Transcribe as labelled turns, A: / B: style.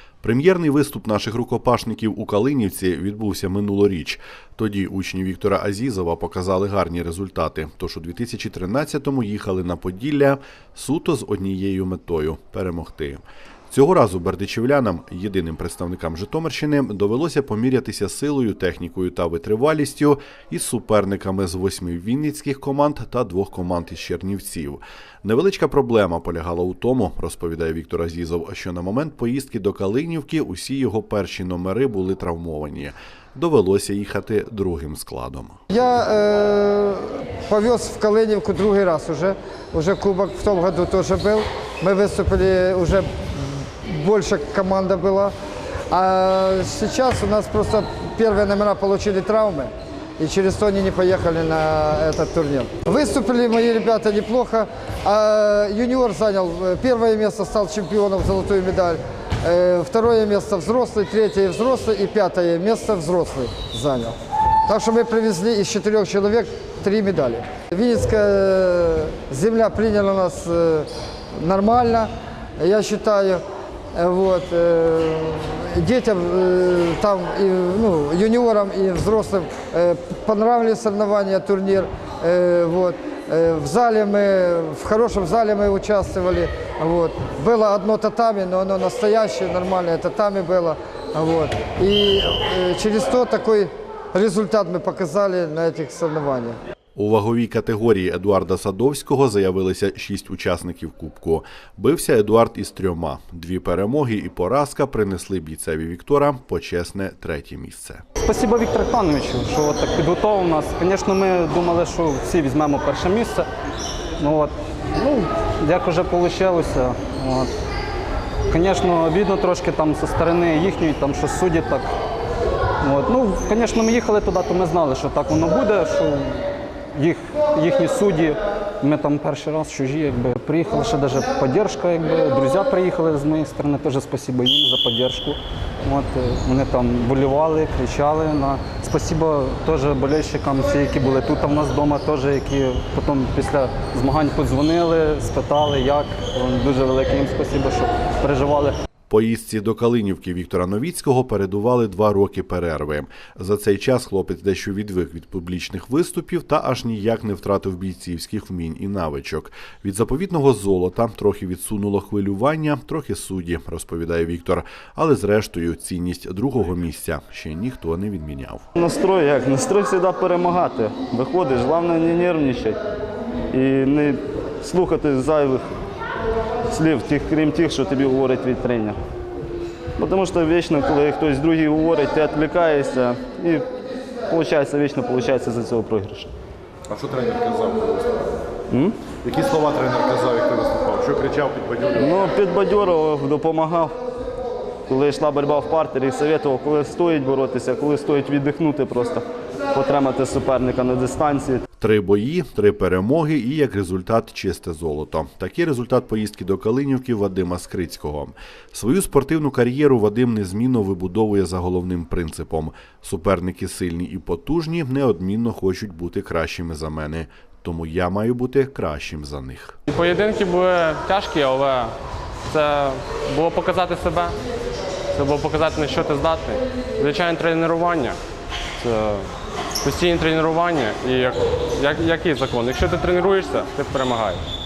A: Прем'єрний виступ наших рукопашників у Калинівці відбувся минулоріч. Тоді учні Віктора Азізова показали гарні результати. Тож у 2013-му їхали на Поділля суто з однією метою перемогти. Цього разу бердичівлянам, єдиним представникам Житомирщини, довелося помірятися силою, технікою та витривалістю із суперниками з восьми вінницьких команд та двох команд із Чернівців. Невеличка проблема полягала у тому, розповідає Віктор Азізов, що на момент поїздки до Калинівки усі його перші номери були травмовані. Довелося їхати другим складом.
B: Я е, повез в Калинівку другий раз уже. Уже кубок в тому году теж був. Ми виступили вже больше команда была. А сейчас у нас просто первые номера получили травмы. И через то не поехали на этот турнир. Выступили мои ребята неплохо. А юниор занял э, первое место, стал чемпионом, золотую медаль. Э, второе место взрослый, третье взрослый и пятое место взрослый занял. Так что мы привезли из четырех человек три медали. Винницкая э, земля приняла нас нормально, я считаю. Вот. Э, детям, э, там, и, ну, юниорам и взрослым э, понравились соревнования, турнир. Вот. В зале мы, в хорошем зале мы участвовали. Вот. Было одно татами, но оно настоящее, нормальное татами было. Вот. И через то такой результат мы показали на этих соревнованиях.
A: У ваговій категорії Едуарда Садовського заявилися шість учасників кубку. Бився Едуард із трьома. Дві перемоги і поразка принесли бійцеві Віктора почесне третє місце.
C: Спасибо Віктору Хановичу, що так підготував нас. Звісно, ми думали, що всі візьмемо перше місце. Ну, от, ну як вже вийшло. Звісно, обідно трошки там зі сторони їхньої, там що судді так. От. Ну, звісно, ми їхали туди, то ми знали, що так воно буде, що їх, їхні судді, ми там перший раз чужі, якби приїхали, ще навіть підтримка, якби друзі приїхали з моєї сторони, теж спасибо їм за підтримку. От, е, вони там болівали, кричали. На... Спасибо теж болельщикам, всі, які були тут в нас вдома, теж, які потім після змагань подзвонили, спитали, як. Дуже велике їм спасибо, що переживали.
A: Поїздці до Калинівки Віктора Новіцького передували два роки перерви. За цей час хлопець дещо відвик від публічних виступів та аж ніяк не втратив бійцівських вмінь і навичок. Від заповітного золота трохи відсунуло хвилювання, трохи судді, розповідає Віктор. Але зрештою цінність другого місця ще ніхто не відміняв.
D: Настрой як? Настрой завжди перемагати. Виходиш, головне не нервничати і не слухати зайвих слів, тих, крім тих, що тобі говорить твій тренер. Тому що вічно, коли хтось другий говорить, ти відвлікаєшся і виходить, вічно виходить за цього програшу.
E: А що тренер казав, коли виступав? Які слова тренер казав, як ти виступав? Що кричав, підбадьорював?
D: Ну, підбадьорував, допомагав. Коли йшла боротьба в партері, советував, коли стоїть боротися, коли стоїть віддихнути просто, потримати суперника на дистанції.
A: Три бої, три перемоги і як результат чисте золото. Такий результат поїздки до Калинівки Вадима Скрицького. Свою спортивну кар'єру Вадим незмінно вибудовує за головним принципом: суперники сильні і потужні неодмінно хочуть бути кращими за мене. Тому я маю бути кращим за них.
F: Поєдинки були тяжкі, але це було показати себе, це було показати, на що ти здатний. Звичайно, тренування. Це постійні тренування. І як, як, який закон? Якщо ти тренуєшся, ти перемагаєш.